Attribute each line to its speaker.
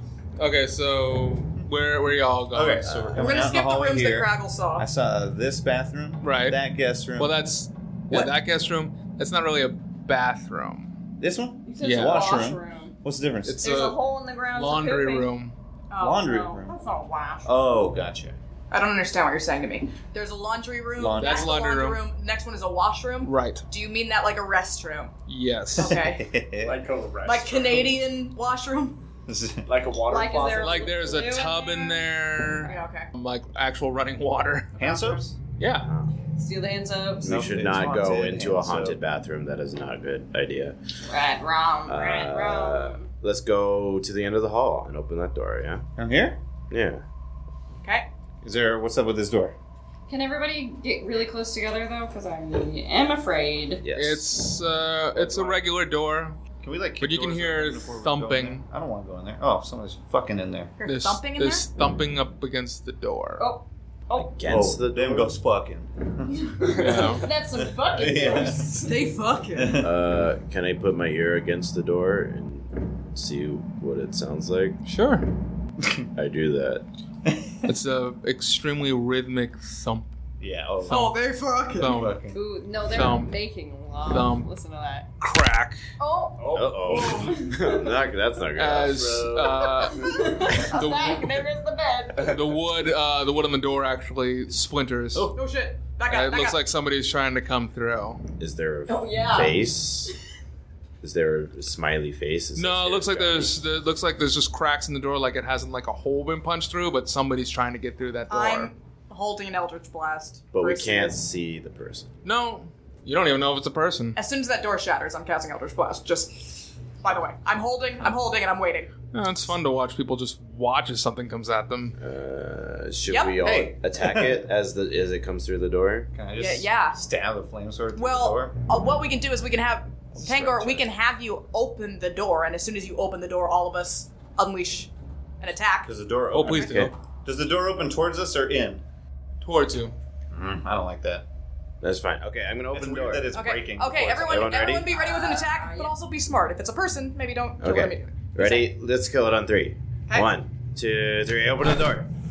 Speaker 1: Okay, so where where y'all going? Uh,
Speaker 2: Okay, so we're
Speaker 3: We're
Speaker 2: coming out
Speaker 3: gonna
Speaker 2: in the
Speaker 3: skip the,
Speaker 2: hallway
Speaker 3: rooms
Speaker 2: here.
Speaker 3: that Craggle saw.
Speaker 2: I saw this bathroom,
Speaker 1: Right.
Speaker 2: That guest room.
Speaker 1: Well, that's yeah,
Speaker 2: What?
Speaker 1: that guest room. That's not really a bathroom.
Speaker 2: this one.
Speaker 4: You said it's
Speaker 1: Yeah.
Speaker 4: a washroom.
Speaker 2: What's the difference?
Speaker 1: It's
Speaker 4: There's a,
Speaker 1: a
Speaker 4: hole in the ground. for
Speaker 1: laundry
Speaker 4: pooping.
Speaker 1: room.
Speaker 3: Oh,
Speaker 2: laundry
Speaker 4: no,
Speaker 2: room.
Speaker 4: That's not a washroom.
Speaker 2: Oh, gotcha.
Speaker 3: I don't understand what you're saying to me. There's a laundry room.
Speaker 2: Laundry.
Speaker 3: That's
Speaker 1: That's
Speaker 3: the laundry,
Speaker 1: laundry
Speaker 3: room. Next one is a washroom.
Speaker 1: Right.
Speaker 3: Do you mean that like a restroom?
Speaker 1: Yes.
Speaker 3: Okay.
Speaker 5: Like a restaurant.
Speaker 3: like Canadian washroom?
Speaker 2: This is-
Speaker 5: Like a water
Speaker 4: Like, is
Speaker 5: closet.
Speaker 4: there-
Speaker 1: like there's
Speaker 4: Blue
Speaker 1: a
Speaker 4: in
Speaker 1: tub in there,
Speaker 3: Yeah, okay.
Speaker 1: like actual running water.
Speaker 2: hand soaps.
Speaker 1: Yeah.
Speaker 4: Steal the hands up.
Speaker 6: We
Speaker 2: Something's
Speaker 6: should not go
Speaker 2: haunted,
Speaker 6: into a
Speaker 2: and so-
Speaker 6: Um, haunted bathroom. That is not a good idea.
Speaker 4: Right, wrong, right,
Speaker 6: Uh,
Speaker 4: wrong.
Speaker 6: let's go to the end of the hall and open that door, yeah?
Speaker 2: I'm here.
Speaker 6: Yeah.
Speaker 3: Okay.
Speaker 2: Is there? What's up with this door?
Speaker 4: Can everybody get really close together though? Because I am afraid.
Speaker 6: Yes.
Speaker 1: It's uh it's a regular door.
Speaker 2: Can we like?
Speaker 1: But
Speaker 2: kick
Speaker 1: you can
Speaker 2: doors
Speaker 1: hear
Speaker 2: open before we go in there?
Speaker 1: thumping.
Speaker 2: I don't want to go in there. Oh, somebody's fucking in there.
Speaker 3: There's,
Speaker 1: There's
Speaker 3: thumping in
Speaker 1: there's thumping up against the door.
Speaker 4: Oh, oh,
Speaker 6: against
Speaker 2: oh,
Speaker 6: the
Speaker 2: them
Speaker 6: door.
Speaker 2: goes fucking.
Speaker 1: Yeah.
Speaker 4: that's some fucking
Speaker 2: Yeah.
Speaker 4: gross.
Speaker 3: there? They fucking.
Speaker 6: Uh, can I put my ear against the door and see what it sounds like?
Speaker 1: Sure.
Speaker 6: I do that.
Speaker 1: It's a extremely rhythmic thump
Speaker 2: yeah. Oh,
Speaker 3: Oh, they fucking.
Speaker 1: thump
Speaker 2: fucking.
Speaker 4: Ooh, no, they're
Speaker 1: Thumb.
Speaker 4: making love.
Speaker 1: Thumb.
Speaker 4: Listen to that.
Speaker 1: crack
Speaker 4: Oh,
Speaker 6: Uh oh. that's not good.
Speaker 1: as uh
Speaker 4: the back, there is the bed.
Speaker 1: the wood uh the wood on the door actually splinters.
Speaker 2: Oh.
Speaker 3: No shit. Back
Speaker 1: And
Speaker 3: up.
Speaker 1: it
Speaker 3: Back
Speaker 1: looks
Speaker 3: up.
Speaker 1: like somebody's trying to come through.
Speaker 6: Is there a
Speaker 4: Oh, yeah.
Speaker 6: face? Is there a smiley face? Is
Speaker 1: No, it looks like
Speaker 6: there-
Speaker 1: there's there, looks like there's just cracks in the door, like it hasn't like a hole been punched through, but somebody's trying to get through that door.
Speaker 3: I'm holding an eldritch blast.
Speaker 6: But we
Speaker 3: Bruce.
Speaker 6: can't see the person.
Speaker 1: No, you don't even know if it's a person.
Speaker 3: As soon as that door shatters, I'm casting eldritch blast. Just. By the way, I'm holding. I'm holding, and I'm waiting.
Speaker 1: No, it's fun to watch people just watch as something comes at them.
Speaker 6: Uh, should
Speaker 3: Yep.
Speaker 6: we all
Speaker 2: Hey.
Speaker 6: attack it as the as it comes through the door?
Speaker 2: Can I just
Speaker 3: Yeah, yeah.
Speaker 2: stab a flame sword through the
Speaker 3: Well,
Speaker 2: door?
Speaker 3: uh, what we can do is we can have Tangor.
Speaker 2: stretch
Speaker 3: We
Speaker 2: it.
Speaker 3: can have you open the door, and as soon as you open the door, all of us unleash an attack.
Speaker 2: Does the door?
Speaker 1: Oh,
Speaker 2: Open?
Speaker 1: please do.
Speaker 2: Does the door open towards us or in?
Speaker 1: Towards you.
Speaker 2: Mm, I don't like that.
Speaker 6: That's fine. Okay, I'm gonna
Speaker 2: It's
Speaker 6: open the
Speaker 2: weird
Speaker 6: door.
Speaker 2: that it's
Speaker 3: Okay.
Speaker 2: breaking.
Speaker 3: okay,
Speaker 2: towards us.
Speaker 3: everyone,
Speaker 6: Everyone
Speaker 3: everyone,
Speaker 6: ready?
Speaker 3: be ready with an attack, but
Speaker 4: yeah.
Speaker 3: also be smart. If it's a person, maybe don't kill
Speaker 6: Okay.
Speaker 3: them immediately.
Speaker 6: Ready? Let's kill it on three.
Speaker 3: Okay.
Speaker 6: One, two, three. Open the door.